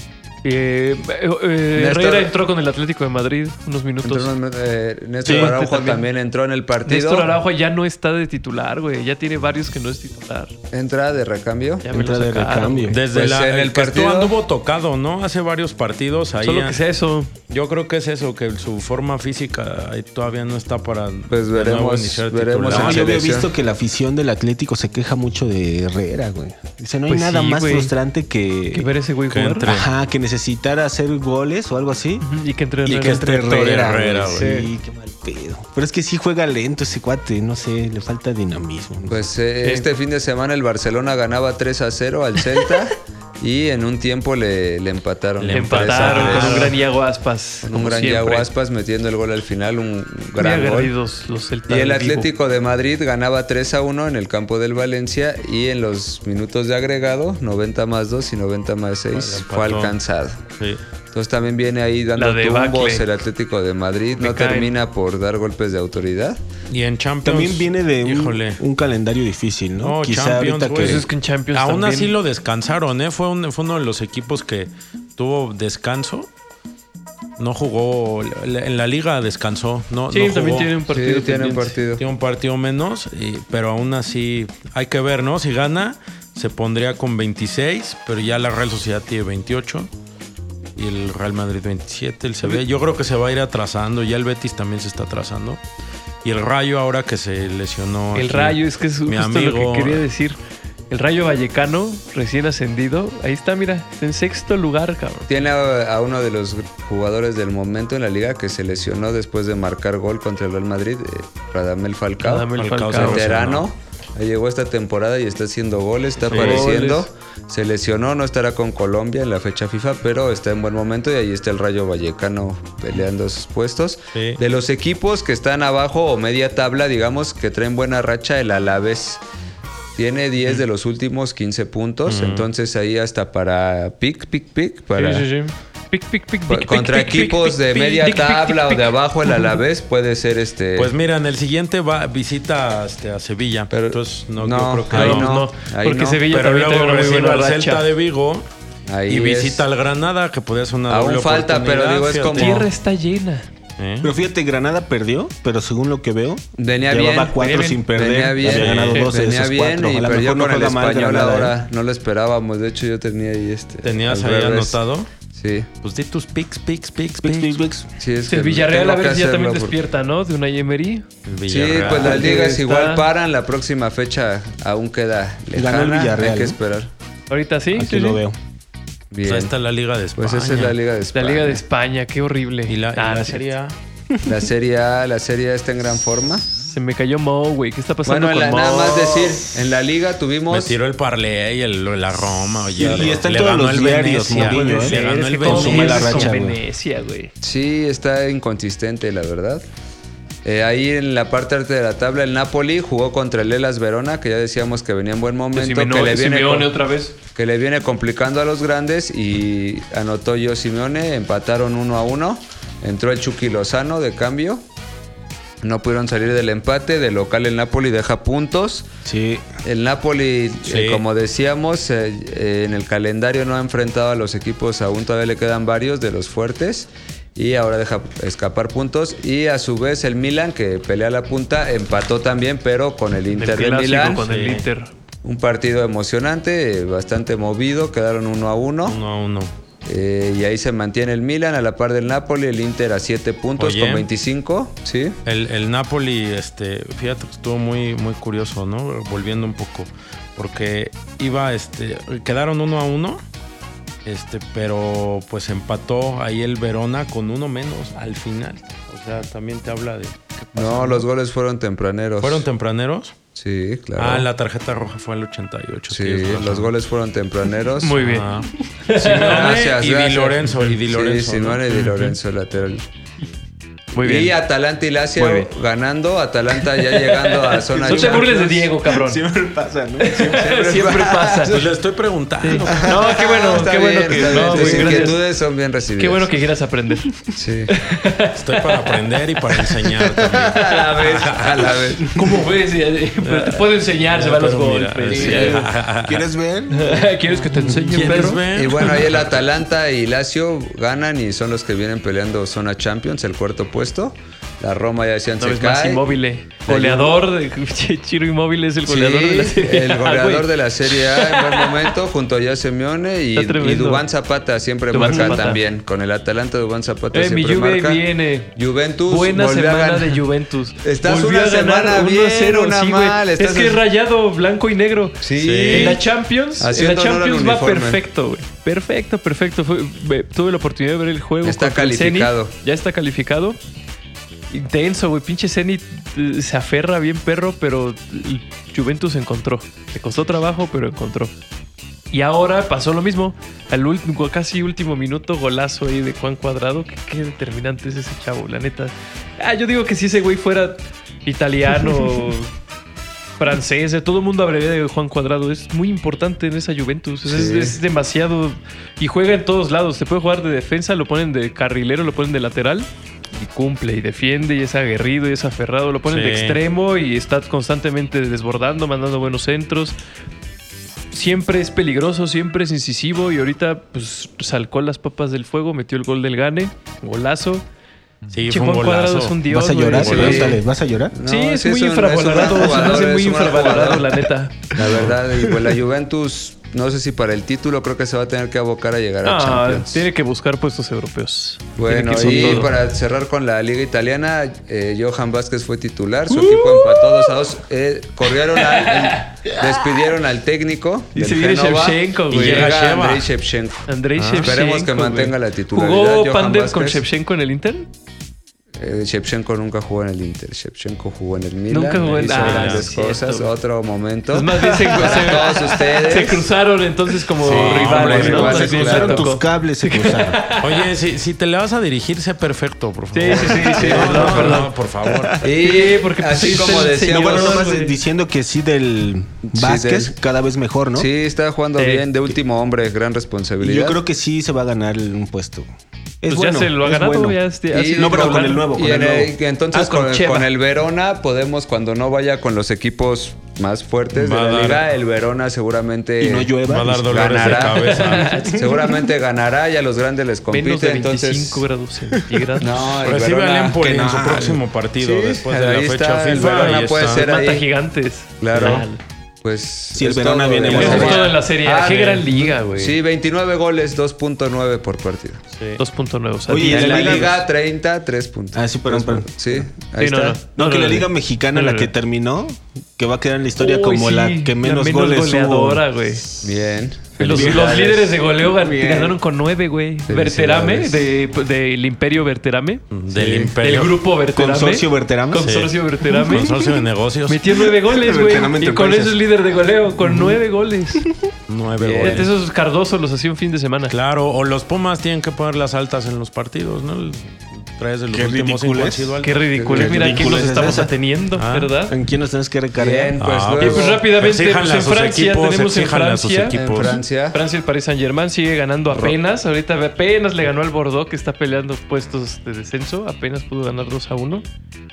Eh, eh, eh, Néstor- Herrera entró con el Atlético de Madrid unos Entró minutos. en- eh, Néstor Sí, este Araujo también. también. entró en el partido. Néstor Araujo ya no está de titular, güey. Ya tiene varios que no es titular. Entra de recambio. Ya me Entra lo de sacaron, recambio. güey. Desde Pues la, en el, el que estuvo- partido- anduvo tocado, ¿no? Hace varios partidos ahí. Solo que sea eso. Yo creo que es eso, que su forma física ahí todavía no está para. Pues de nuevo veremos, iniciar veremos titular. en No, Ah, yo había selección. visto que la afición del Atlético se queja mucho de Herrera, güey. Dice, no hay Pues nada sí, más güey. frustrante que, Que ver ese güey que jugar. entre. ajá, que necesitara hacer goles o algo así. Ujú, Y que entre Y Herrera. que entre Herrera, Herrera, güey. güey. Sí, qué mal pedo. Pero es que sí juega lento ese cuate, no sé, le falta dinamismo. ¿no? Pues eh, Sí. este fin de semana el Barcelona ganaba 3 a 0 al Celta y en un tiempo le, le empataron. Le Le empataron Empresa. con un gran Iago Aspas. Con un como gran siempre. Yago Aspas metiendo el gol al final, un Muy gran gol. aguerridos los Y Celta el en vivo. Atlético de Madrid ganaba 3 a 1 en el campo del Valencia y en los minutos de agregado, 90 más 2 y 90 más 6, empató. fue alcanzado. Sí. Entonces también viene ahí dando La debacle. tumbos el Atlético de Madrid, Me no caen. termina por dar golpes de autoridad. Y en Champions. También viene de un, Híjole. un calendario difícil, ¿no? No, Quizá Champions, ahorita güey. que... Pues es que en Champions Aún también- así lo descansaron, ¿eh? Fue, un- fue uno de los equipos que tuvo descanso. No jugó. En la liga descansó. No, Sí, no jugó. también tiene un partido. sí, tiene un pendiente. partido. Tiene un partido menos, y- pero aún así hay que ver, ¿no? Si gana, se pondría con 26, pero ya la Real Sociedad tiene 28 y el Real Madrid 27, el Sevilla. Yo creo que se va a ir atrasando, ya el Betis también se está atrasando. Y el Rayo ahora que se lesionó. El aquí. Rayo, es que es Mi justo lo amigo. que quería decir. El Rayo Vallecano, recién ascendido. Ahí está, mira, está en sexto lugar, cabrón. Tiene a, a uno de los jugadores del momento en la liga que se lesionó después de marcar gol contra el Real Madrid, eh, Radamel Falcao. Radamel Falcao Falcao. se Veterano. Llegó esta temporada y está haciendo goles, está Sí. apareciendo. Goles. Se lesionó, no estará con Colombia en la fecha FIFA, pero está en buen momento y ahí está el Rayo Vallecano peleando sus puestos. Sí. De los equipos que están abajo o media tabla, digamos, que traen buena racha, el Alavés. Tiene 10 de los últimos 15 puntos, entonces ahí hasta para pick, pick, pick, para Sí, sí, sí. Pic, pic, pic, Pa- pic, contra pic, pic, equipos pic, de pic, media pic, pic, tabla pic, o de pic. abajo el Alavés puede ser este Pues mira, en el siguiente va, visita este, a Sevilla. Pero- Entonces no, no, yo creo que ahí ahí No, no. no, ahí porque no. Sevilla Pero también luego trae una muy recibe buena al racha. Celta de Vigo ahí y es. visita al Granada, que podría ser una Aún doble falta, pero oportunidad, digo, es fíjate. como- Tierra está llena. ¿eh? Pero fíjate, Granada perdió, pero según lo que veo, Venía llevaba bien, cuatro venía bien, sin perder. venía bien, había ganado eh, dos de venía esos bien cuatro. y A lo perdió mejor no con el juega mal español Granada, ahora. ¿eh? No lo esperábamos. De hecho, yo tenía ahí este. ¿Tenías al ahí revés. anotado? Sí. Pues di tus picks, picks, picks, Bix, picks. bix, bix. Sí, es Sí, el que Villarreal tengo a ver que si ya también hacerlo por- despierta, ¿no? De una Emery. El Sí, Villarreal. pues las ligas está. igual paran. La próxima fecha aún queda lejana. Ganó el Villarreal, Hay que ¿no? esperar. Ahorita sí. Aquí sí, lo sí. veo. Pues Bien. ahí está la Liga de España. Pues esa es la Liga de La España. Liga de España, qué horrible. Y la, y Ah, la no es Serie cierto. A. La Serie A, la Serie A está en gran forma. Se me cayó Mo, güey. ¿Qué está pasando Bueno, en la- con Mo? nada más decir, en la liga tuvimos... Me tiró el Parley y el, la Roma. Oye, Y- y le- está en le todos ganó los el diarios, Venecia, Mourinho, ¿eh? Le ganó Es el que cómo Consume Venecia. la pierdes racha, con güey. Venecia, güey. Sí, está inconsistente, la verdad. Eh, ahí en la parte alta de la tabla, el Napoli jugó contra el Elas Verona, que ya decíamos que venía en buen momento, que Simeone, le, viene, Simeone com- otra vez. que le viene complicando a los grandes y anotó yo Simeone, empataron uno a uno, entró el Chucky Lozano de cambio, no pudieron salir del empate, de local el Napoli deja puntos, Sí. el Napoli, Sí. eh, como decíamos, eh, eh, en el calendario no ha enfrentado a los equipos, aún todavía le quedan varios de los fuertes. Y ahora deja escapar puntos. Y a su vez el Milan, que pelea la punta, empató también, pero con el El Inter de clásico Milán. con el Sí. Inter. Un partido emocionante, eh, bastante movido, quedaron uno a uno. Uno a uno. Eh, y ahí se mantiene el Milan a la par del Napoli, el Inter a 7 puntos Oye. con 25. Sí. El, el Napoli, este, fíjate que estuvo muy, muy curioso, ¿no? Volviendo un poco. Porque iba, este, quedaron uno a uno. Este, pero pues empató ahí el Verona con uno menos al final. O sea, también te habla de. No, los goles fueron tempraneros. ¿Fueron tempraneros? Sí, claro. Ah, la tarjeta roja fue al 88. Sí, tienes razón. los goles fueron tempraneros. Muy bien. Ah. Simeone Gracias, y Di gracias. Lorenzo. Y Di Lorenzo. Sí, Simeone ¿no? y Di Lorenzo, lateral. Muy bien. Y Atalanta y Muy Lazio bien. ganando. Atalanta ya llegando a zona no te burles de Champions. Diego, cabrón. Siempre, Siempre pasa, ¿no? pasa. Pues le estoy preguntando. No, qué bueno, Ah, Está qué bien, bueno que está bien, no, Tus güey, gracias. inquietudes son bien recibidas. Qué bueno que quieras aprender. Sí. Estoy para aprender y para enseñar también. A la Pues, vez, a la vez. ¿Cómo ves? Pero te puedo enseñar, se van los Pero mira, golpes. sí. ¿Quieres ver? ¿Quieres que te enseñe, ¿Quieres perro? ver? Y bueno, ahí el Atalanta y Lazio ganan y son los que vienen peleando zona Champions, el cuarto puesto. La Roma ya decían No se ves más cae. inmóvil. eh. Goleador. de- Chiro Inmóvil es el goleador Sí, de la serie. El Ah, goleador güey. de la Serie A en buen momento, junto a Yasemione y, Está tremendo. y Dubán Zapata siempre Duván marca Zapata. también. Con el Atalanta, Dubán Zapata Eh, mi siempre Juve marca. viene. Juventus. Buena volvió a semana ganar. de Juventus. Estás Volvió una a ganar semana 1 bien, 0, una sí, güey. mal, estás Es que es en- rayado, blanco y negro. Sí. En la Champions, en Haciendo la honor al Champions va uniforme. perfecto, güey. Perfecto, perfecto. Fue- ve- tuve la oportunidad de ver el juego. Está contra el calificado. Zenit. Ya está calificado. Intenso, güey. Pinche Zenit eh, se aferra bien perro, pero el Juventus encontró. Le costó trabajo, pero encontró. Y ahora pasó lo mismo. Al último, casi último minuto, golazo ahí de Juan Cuadrado. Qué, qué determinante es ese chavo, la neta. Ah, yo digo que si ese güey fuera italiano, francés, de todo el mundo hablaría de Juan Cuadrado. Es muy importante en esa Juventus. Es, Sí. es demasiado. Y juega en todos lados. Te puede jugar de defensa, lo ponen de carrilero, lo ponen de lateral. Y cumple y defiende y es aguerrido y es aferrado. Lo ponen de Sí. extremo y está constantemente desbordando, mandando buenos centros siempre es peligroso, siempre es incisivo y ahorita pues salcó las papas del fuego, metió el gol del gane, golazo. Sí, Che, fue un Juan Cuadrado golazo. es un dios. ¿Vas a güey. llorar? Sí, güey. Pregúntale, ¿vas a llorar? No, Sí, es sí, muy un- es infravalorado, un gran se me hace jugador, muy es un gran infravalorado, jugador. la neta. La verdad, y pues la Juventus, no sé si para el título, creo que se va a tener que abocar a llegar a Ah, Champions. tiene que buscar puestos europeos. Bueno, Tiene que ir y con todo. para cerrar con la Liga Italiana, eh, Johan Vázquez fue titular, su equipo empató 2 a 2. eh, corrieron al. eh, despidieron al técnico. Y del se viene Génova, Shevchenko, y güey. llega Sheva. Andrei Shevchenko. Andrei Shevchenko. Ah, esperemos que güey. mantenga la titularidad, ¿Jugó Johan Pander con Vázquez. Shevchenko en el Inter? Eh, Shevchenko nunca jugó en el Inter. Shevchenko jugó en el Milan. Nunca jugó en- hizo Ah, grandes sí, cosas. cierto. Otro momento. Pues más bien se, se- todos ustedes. se cruzaron entonces como Sí, rivales, hombre, Pues ¿no? igual se También cruzaron le Cruzaron tocó. tus cables, se cruzaron. Oye, si, si te le vas a dirigir, sé perfecto, por favor. Sí, sí, sí, sí, No, perdón, no, perdón. no, por favor. Y Sí, porque, pues, así sí, como el decía señor- No, bueno, Dios, nada más güey. diciendo que sí del Sí, Vázquez, del- cada vez mejor, ¿no? Sí, está jugando Sí. bien, de último hombre, gran Y responsabilidad. yo creo que sí se va a ganar el- un puesto. Es Pues bueno, ya se lo ha es ganado, bueno. ya este, ha Y- sido No, pero con regular. el nuevo, con y el en el- nuevo. entonces Ah, con con, Cheva. con el Verona podemos, cuando no vaya con los equipos más fuertes Va de a la dar- liga, el Verona seguramente Eh, Y no llueva. Va a dar dolores ganará. de cabeza. seguramente ganará y a los grandes les compite. Menos de 25 entonces, grados centígrados. No, el Recibe al Verona- Empoli que en su no. próximo partido Sí, después de la ahí fecha está, el FIFA. Verona ahí puede está. ser Mata ahí. gigantes. Claro. Mal. Pues. Sí, el Verona todo viene de muy la Eso es Serie todo A. en la serie. A. Ah, Qué de- gran liga, güey. Sí, 29 goles, 2.9 por partido. 2.9. O sea, Oye, Y ¿y diez en la la liga? liga 30, 3 puntos. Ah, sí, perdón, perdón. Sí, ahí Sí, no, está. no. No, que la liga no. mexicana, No, no, la que no. terminó, que va a quedar en la historia Uy, como sí, la que menos, goles hubo. goleadora, güey. Bien. Los, Felicidades. los líderes de goleo gan- Bien. ganaron con 9, güey. Verterame, Felicidades. de- del Imperio Verterame. Del Sí. Imperio. Del grupo Verterame. Consorcio Verterame. Consorcio Verterame. Consorcio de negocios. Metió 9 goles, güey. Verterame Y con Enterprises. eso es líder de goleo, con 9 goles. Este, Nueve Bien. goles. Esos Cardoso los hacía un fin de semana. Claro, o los Pumas tienen que poner las altas en los partidos, ¿no? El- Tres de los Qué últimos ridículo cinco han es. sido altas. Qué ridículo. Qué Mira, aquí ridículo nos es estamos esa. ateniendo, Ah. ¿verdad? ¿En quién nos tienes que recargar? Bien, pues Ah, luego, pues, pues, rápidamente, Exíjanle pues, en a sus Francia equipos, tenemos en exíjanle a sus Francia- en equipos. Francia. Francia, el Paris Saint Germain sigue ganando apenas. Ahorita apenas le ganó al Bordeaux, que está peleando puestos de descenso. Apenas pudo ganar 2 a 1.